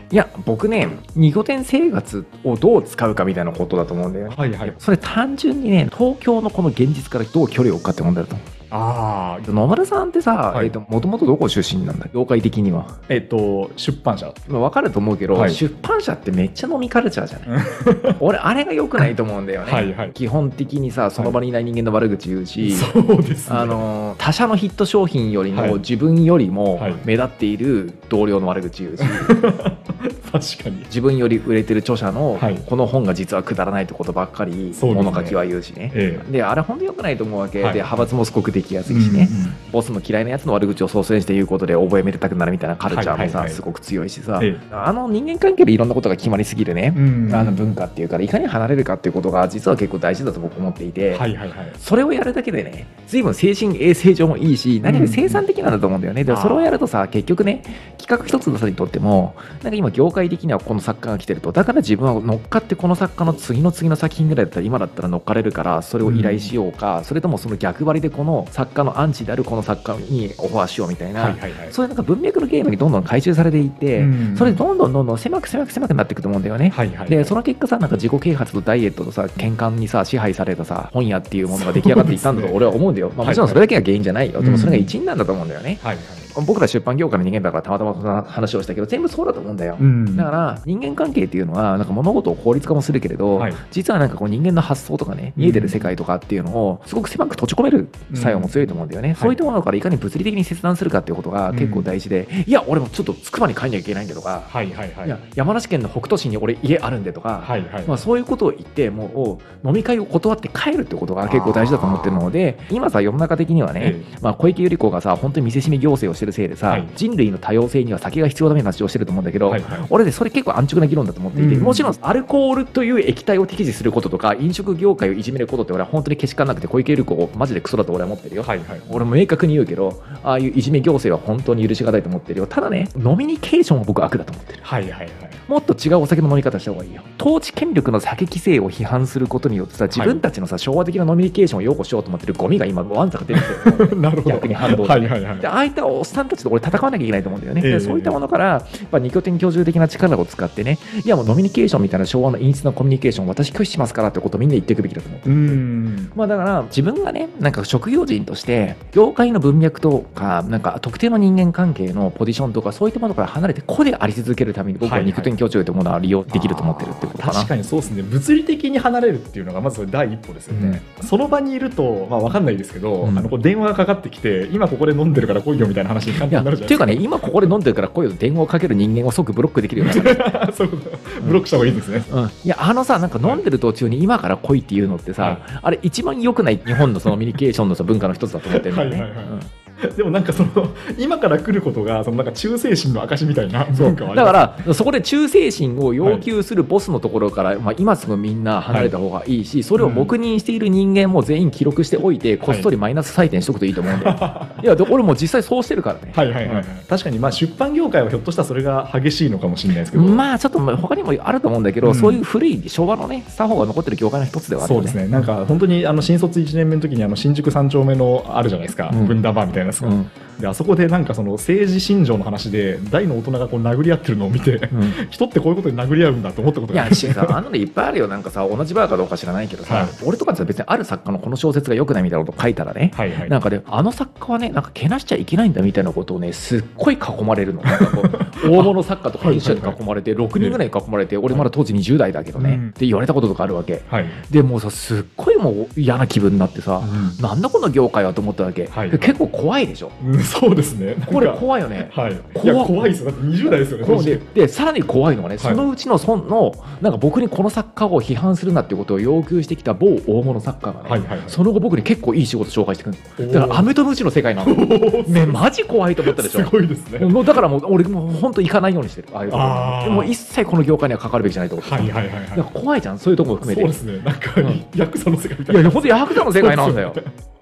いや僕ね二拠点生活をどう使うかみたいなことだと思うんだよねはいはいそれ単純にね東京のこの現実からどう距離を置くかって問題だと思あう野村さんってさはいもともとどこ出身なんだ業界的にはえっ、と出版社まあ分かると思うけど、はい出版社ってめっちゃ飲みカルチャーじゃない 俺あれが良くないと思うんだよねはいはい基本的にさその場にいない人間の悪口言うし、そうですねあの他社のヒット商品よりも、はい自分よりもはい目立っている同僚の悪口 言うし、確かに自分より売れてる著者の、はいこの本が実はくだらないってことばっかり、そうですね物書きは言うしね。えであれ本当良くないと思うわけで、はい派閥もすごくできやえすいしね、うんうんボスの嫌いなやつの悪口を率先して言うことで覚えめでたくなるみたいなカルチャーもさ、はいはいはいすごく強いしさ、えあの人間関係でいろんなことが決まりすぎるねえ、うんあの文化っていうからいかに離れるかっていうことが実は結構大事だと僕思っていて、はいはいはいそれをやるだけでね随分精神衛生上もいいし何より生産的なんだと思うんだよね、でもあーそれをやるとさ結局ね企画一つの人にとってもなんか今業界的にはこの作家が来てるとだから自分は乗っかってこの作家の次の次の作品ぐらいだったら今だったら乗っかれるからそれを依頼しようか、それともその逆張りでこの作家のアンチであるこの作家にオファーしようみたいな、はいはいはいそういうなんか文脈のゲームにどんどん回収されていって、うんそれどんどんどんどん狭く狭く狭くなっていくと思うんだよね、はいはいでその結果さなんか自己啓発とダイエットとさ喧嘩にさ支配されたさ本屋っていうものが出来上がっていったんだそうとですね俺は思うんだよ、まあ、はいもちろんそれだけが原因じゃないよ、でうもんそれが一因なんだと思うんだよね、はいはい僕ら出版業界の人間だからたまたまそんな話をしたけど全部そうだと思うんだよ、うんだから人間関係っていうのはなんか物事を効率化もするけれど、はい実はなんかこう人間の発想とかね見えてる世界とかっていうのをすごく狭く閉じ込める作用も強いと思うんだよね、んそういったものからいかに物理的に切断するかっていうことが結構大事で、いや俺もちょっとつくばに帰んなきゃいけないんだとか、はいはいはいいや山梨県の北杜市に俺家あるんでとか、はいはいまあ、そういうことを言ってもう飲み会を断って帰るってことが結構大事だと思ってるので今さ世の中的にはね、ええまあ、小池百合子がさ本当に見せしめ行政をしてるせいでさ、はい人類の多様性には酒が必要だみたいな話をしてると思うんだけど、はいはい俺でそれ結構安直な議論だと思っていて、うんもちろんアルコールという液体を適示することとか飲食業界をいじめることって俺は本当にけしからなくて小池百合子をマジでクソだと俺は思ってるよ。はいはい俺も明確に言うけどああいういじめ行政は本当に許しがたいと思ってるよただね飲みニケーションは僕は悪だと思ってるはいはいはいもっと違うお酒の飲み方した方がいいよ統治権力の酒規制を批判することによってさ自分たちのさ、昭和的なノミニケーションを擁護しようと思ってるゴミが今わんさか出 てきてる なるほど。逆に反動ではいはいはい。でああいったおっさんたちと俺戦わなきゃいけないと思うんだよね、えでえそういったものから、まあ、二拠点居住的な力を使ってねいやもうノミニケーションみたいな昭和の陰湿なコミュニケーションを私拒否しますからってことをみんな言っていくべきだと思ううーん。まあだから自分がねなんか職業人として業界の文脈とかなんか特定の人間関係のポジションとかそういったものから離れて個であり続けるために僕ははいはい肉店居住というものは利用できると思ってるってことかな。確かにそうですね。物理的に離れるっていうのがまず第一歩ですよね。その場にいると、まあわかんないですけど、うんあのこう電話がかかってきて、今ここで飲んでるから来いよみたいな話に簡いやと単になるじゃないいでうすかね、今か。ここで飲んでるから声を電話をかける人間を即ブロックできるようになる、 そういうことブロックした方がいいですね。うん、いや、あのさ、なんか飲んでる途中に今から来いっていうのってさ、はいあれ、一番良くない日本のそのミニケーションのさ文化の一つだと思ってるんだよね。はいはいはいうんでもなんかその、今から来ることが、そのなんか忠誠心の証みたいな文化はありだまかすら、そこで忠誠心を要求するボスのところから、まあ、今すぐみんな離れた方がいいし、それを黙認している人間も全員記録しておいて、こっそりマイナス採点しとくといいと思うんだよ。い、や、で俺もう実際そうしてるからね。はいはいはいはい。確かにまあ出版業界はひょっとしたらそれが激しいのかもしれないですけど。まあちょっとまあ他にもあると思うんだけど、うんそういう古い昭和のね作法が残ってる業界の一つではあるそようねですね、なんか本当にあの新卒1年目の時にあの新宿3丁目のあるじゃないですか、うん分断バーみたいなやつが、うんであそこでなんかその政治信条の話で大の大人がこう殴り合ってるのを見て うん人ってこういうことで殴り合うんだと思ったこといがあやるしさあんなのいっぱいあるよなんかさ同じバーかどうか知らないけどさ、はい俺とかさ別にある作家のこの小説が良くないみたいなこと書いたらね、 はいはいなんかねあの作家はねなんかけなしちゃいけないんだみたいなことをねすっごい囲まれるのなんかこう大物作家とか編集者に囲まれて6人ぐらいに囲まれて俺まだ当時20代だけどね、うんって言われたこととかあるわけはい、でもうさすっごいもう嫌な気分になってさ、なんだこの業界はと思ったわけ、はいで結構怖いでしょうん そうですねなんかこれ怖いよねはい、い怖や怖いですよだって20代ですよねこう当時ででさらに怖いのはね、いそのうちのそのなんか僕にこの作家を批判するなっていうことを要求してきた某大物作家がね、はいはいはいその後僕に結構いい仕事紹介してくるおーのだからアメとムチの世界なのねマジ怖いと思ったでしすょごいですねもうだからもう俺もう本当行かないようにしてるああいうとこあーでも一切この業界には関わるべきじゃないと思って、はいはいはいはいなんか怖いじゃんそういうとこもそう含めてですねなんか、うん ヤクザの世界みたいいやいなや本当ヤクザの世界なんだよ、